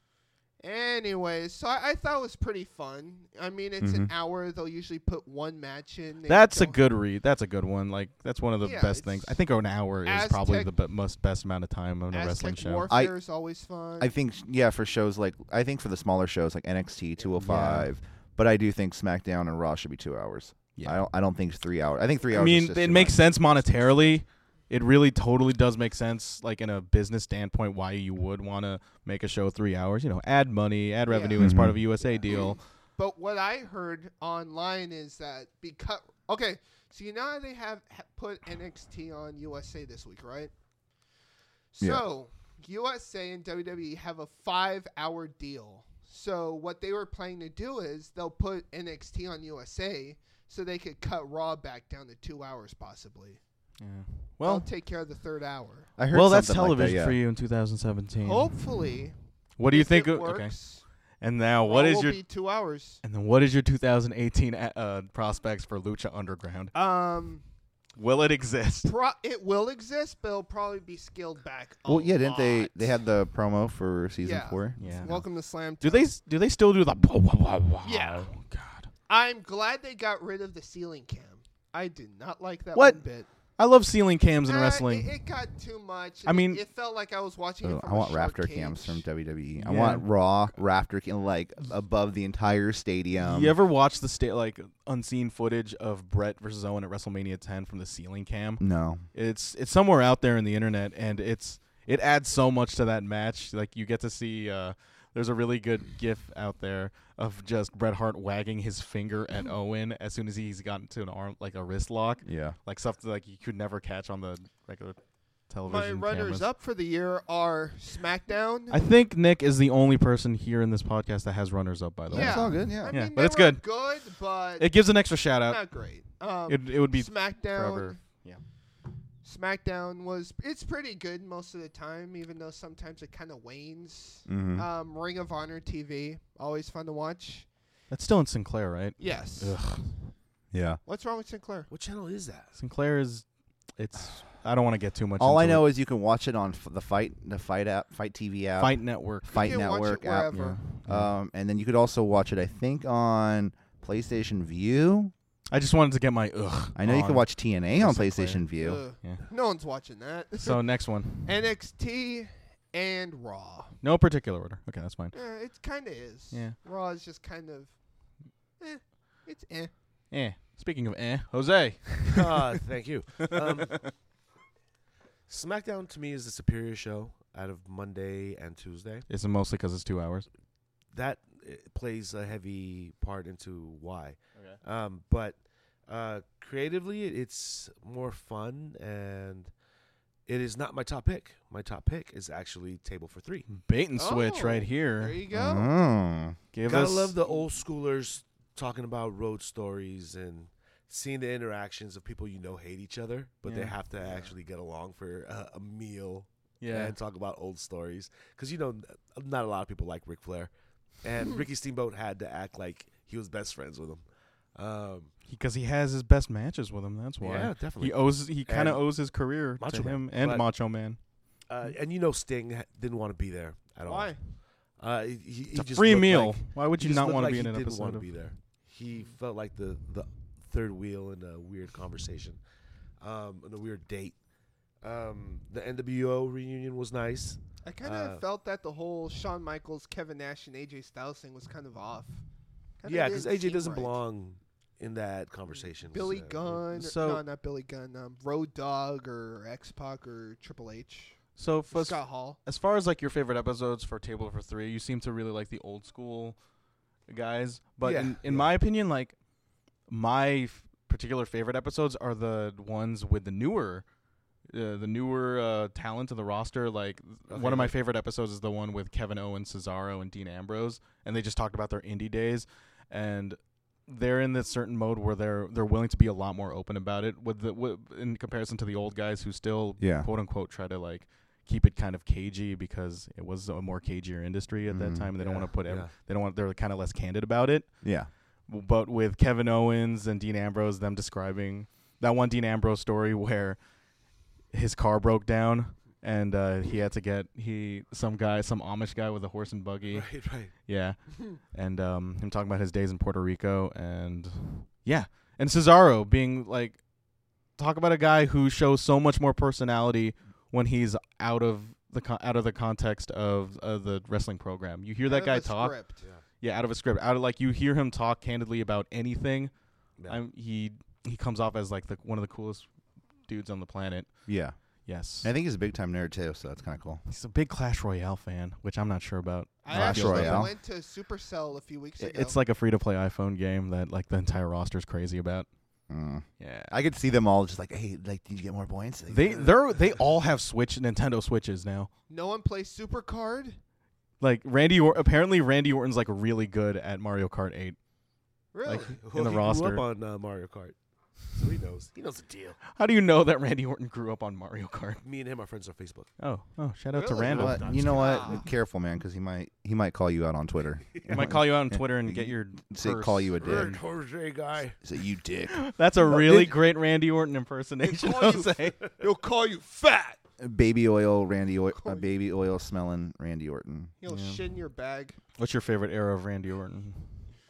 Anyways, so I, I thought it was pretty fun. I mean, it's an hour. They'll usually put one match in. Mm-hmm. They That's a don't- good read. That's a good one. Like that's one of the Yeah, best things. it's- I think an hour is probably Aztec- the be- most best amount of time on a Aztec wrestling show. Warfare is always fun. I think yeah for shows like I think for the smaller shows like NXT 205, but I do think SmackDown and Raw should be two hours. Yeah. I don't I don't think three hours. I think three hours. I is mean, just it too makes much. sense monetarily. It really totally does make sense, like in a business standpoint, why you would want to make a show three hours. You know, add money, add revenue as part of a USA deal. But what I heard online is that because okay, so you know how they have ha- put NXT on USA this week, right? Yeah. So USA and WWE have a five-hour deal. So what they were planning to do is they'll put NXT on USA so they could cut Raw back down to two hours, possibly. Yeah. Well, Well, they'll take care of the third hour. I heard well, that's something like that, television yeah. for you in 2017. Hopefully, What do you if think? It o- Okay. works, And now, what Raw is will your be two hours? and then what is your 2018 a- uh, prospects for Lucha Underground? Um. Will it exist? Pro- it will exist, but it'll probably be scaled back. a Well, yeah, didn't they? lot. They had the promo for season Yeah. four. Yeah. Welcome to Slam. Do Town. they s- do they still do the wow, wow, wow, wow? Yeah. God. I'm glad they got rid of the ceiling cam. I did not like that What? one bit. I love ceiling cams in Uh, wrestling. it, it got too much. I and mean- it felt like I was watching. Oh, it from I want a shark rafter cage. cams from WWE. I Yeah. want raw rafter cam like above the entire stadium. you ever watch the sta- like unseen footage of Brett versus Owen at WrestleMania 10 from the ceiling cam? No. It's it's somewhere out there in the internet, and it's it adds so much to that match. Like you get to see. Uh, there's a really good GIF out there of just Bret Hart wagging his finger at Owen as soon as he's gotten to an arm, like a wrist lock, Yeah. like something like you could never catch on the regular My television. runners cameras. up for the year are SmackDown. I think Nick is the only person here in this podcast that has runners up. By the Yeah. It's way, all good. Yeah. I Yeah, mean, but they it's were good. Good, but it gives an extra shout out. not great. Um, It, it would be SmackDown. forever. Yeah. SmackDown was it's pretty good most of the time, even though sometimes it kind of wanes. Mm-hmm. Mhm. Um, Ring of Honor TV, always fun to watch. That's still in Sinclair, right? Yes. Ugh. Yeah. What's wrong with Sinclair? What channel is that? Sinclair is. It's. I don't want to get too much. All I into know it. is you can watch it on f- the fight, the fight app, fight TV app, Fight Network. Fight You can watch network it app. wherever. Yeah. Um, and then you could also watch it, I think, on PlayStation View. I just wanted to get my ugh. I know you on. can watch TNA on Sinclair. PlayStation View. Ugh. Yeah. No one's watching that. So next one, NXT and Raw. no particular order. Okay, that's fine. Eh, it kind of is. Yeah. Raw is just kind of. Eh, it's eh. Eh. Speaking of eh, Jose. uh, thank you. Um, SmackDown to me is the superior show out of Monday and Tuesday. It's mostly because it's two hours. That uh, plays a heavy part into why. Okay. Um, but uh, creatively, it- it's more fun, and it is not my top pick. My top pick is actually Table for Three. Bait and switch Oh, right There here. you go. Oh. Give Gotta us. love the old schoolers talking about road stories and seeing the interactions of people you know hate each other, but they Yeah. have to actually get along for uh, a meal yeah. and talk about old stories. Because you know, n- not a lot of people like Ric Flair, and Ricky Steamboat had to act like he was best friends with him. Um, Because he has his best matches with him. That's why. yeah, definitely. He owes. He kind of And owes his career Macho to Man, him and but- Macho Man. uh, and you know, Sting ha- didn't want to be there at Why? all. Uh, he, he, he It's a just free looked meal. like- why would he you just not looked want to like be he in an didn't episode wanna of? be there. He felt like the the third wheel in a weird conversation, um, in a weird date. Um, the NWO reunion was nice. I kind of Uh, felt that the whole Shawn Michaels, Kevin Nash, and AJ Styles thing was kind of off. Kinda yeah, didn't because AJ seem doesn't right. belong in that conversation. Billy so- Gunn, So- no, not Billy Gunn. Um, Road Dog or X Pac or Triple H. So for as, Scott Hall. as far as like your favorite episodes for Table for Three, you seem to really like the old school guys. But Yeah, in, in yeah. my opinion, like my f- particular favorite episodes are the ones with the newer. Uh, the newer uh, talent of the roster, like Okay, one of my like- favorite episodes is the one with Kevin Owens, Cesaro, and Dean Ambrose, and they just talked about their indie days, and they're in this certain mode where they're they're willing to be a lot more open about it with the w- in comparison to the old guys who still Yeah. quote unquote try to like keep it kind of cagey because it was a more cagier industry at Mhm. that time and they don't Mm-hmm. Yeah, want to put ev- yeah. they don't want they're kind of less candid about it Yeah. W- but with Kevin Owens and Dean Ambrose them describing that one Dean Ambrose story where his car broke down and uh, he had to get he some guy some Amish guy with a horse and buggy Right, right. yeah. and um, him talking about his days in Puerto Rico and yeah. And Cesaro being like talk about a guy who shows so much more personality when he's out of the con- out of the context of uh, the wrestling program. You hear that Out guy of a talk script. yeah, out of a script. Out of like you hear him talk candidly about anything. Yeah. I'm he he comes off as like the one of the coolest dudes on the planet. Yeah. Yes. And I think he's a big time nerd too, so that's kind of cool. he's a big Clash Royale fan, which I'm not sure about. I how it Clash feels actually about Royale. went to Supercell a few weeks ago. it. It's like a free to play iPhone game that like the entire roster's crazy about. Mm. Yeah. I could see them all just like, hey, like, did you get more points? Like, They they're they all have Switch Nintendo Switches now. no one plays Supercard. Like Randy or- apparently Randy Orton's like really good at Mario Kart 8. Really? Like- Well, the he roster. grew up on uh, Mario Kart, so he knows. He knows the deal. How do you know that Randy Orton grew up on Mario Kart? Me and him are friends on Facebook. Oh, oh, shout out to Really? Random. But you know what? Ah. Careful, man, because he might he might call you out on Twitter. I might call you out on Twitter and You get your say purse. call you a dick. Jose guy. Say you dick. That's a No, really did- great Randy Orton impersonation. call you Jose. He'll call you fat. baby oil, Randy oil, Oh, uh, yeah. baby oil smelling Randy Orton. He'll Yeah. shin your bag. What's your favorite era of Randy Orton?